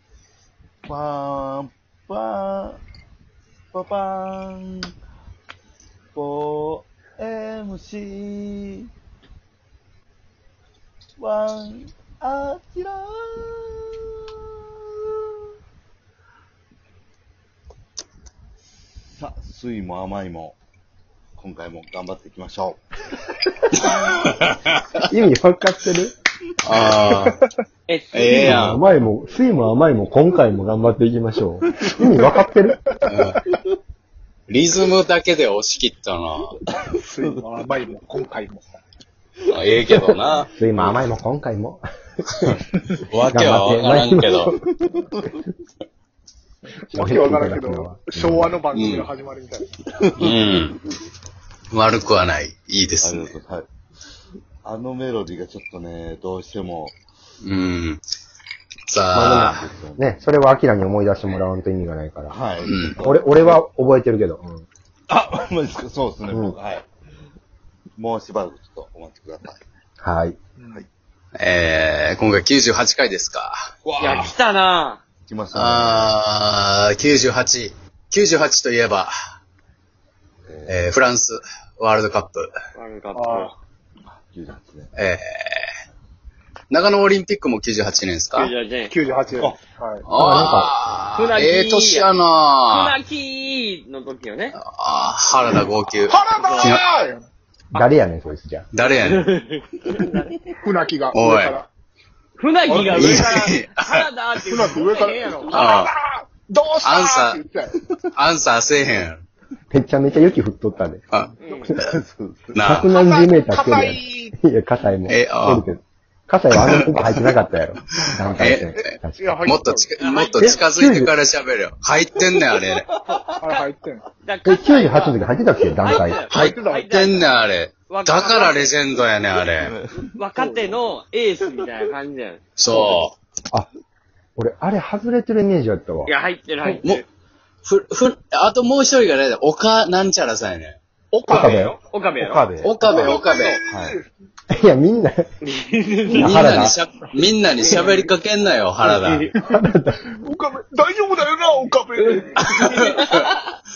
パーン、パーン、パパーン、ポー MC、ワン、アキラー。さあ、酸いも甘いも、今回も頑張っていきましょう。意味分かってるああ、え、 ええやん。甘いも、酸いも甘いも今回も頑張っていきましょう。意味分かってるリズムだけで押し切ったな。水も甘いも、今回も。あええけどな。酸いも甘いも今回も。わけはわからんけど。わけわからんけど、昭和の。の番組の始まりみたいな。うん。悪くはない。いいであすりがね。とうございます。あのメロディーがちょっとね、どうしても、うん。まさああ、ですよね ね、それはアキラに思い出してもらわんと意味がないから。はい。うん俺、俺は覚えてるけど。うんあ、ほんまですか、そうですね、うん僕はい。もうしばらくちょっとお待ちください。はい。えー、今回98回ですか。いや、来たな来ましたね。あー、98。98といえば、ええー、フランスワールドカップ、ぁ。ワールドカッあー、98ね。えー、長野オリンピックも98年ですプ。か98年あ、。98年。あはい。なんかあ、船木ええ年やな船木の時よね。あー、原田号泣。原田誰やねん、そいつじゃ。誰やね ん。船木がおい上から。船木が上かいいら、原田って言う船木上からええやろ。あどうしたアンサーって言ってたよ。あ、アンサーせえへん。めちゃめちゃ雪降っとったで。あ、そうですねなあ百。何十メーター距離硬やいで。いや、火災も。えあ火災はあのとこ入ってなかった やろ。団体戦。い確や、か。入もっと近い。近もっと近づいてから喋れよ。入ってんねん、あれ。あれ入ってん。だえ、から98の時入ってたっけ団体。入ってんねん、あれ。だからレジェンドやねん、あれ。若手のエースみたいな感じだよ。そあ、俺、あれ外れてるイメージだったわい。や、入ってる入っう。もてる。、ふ、ふ、あともう一人がね、岡なんちゃらさんやねん。岡部よ。岡部やろ。岡部。岡部、岡部。はい。 いや、みんな、みんやな原に田しゃ、みんなに喋りかけんなよ、原田。岡部、大丈夫だよな、岡部。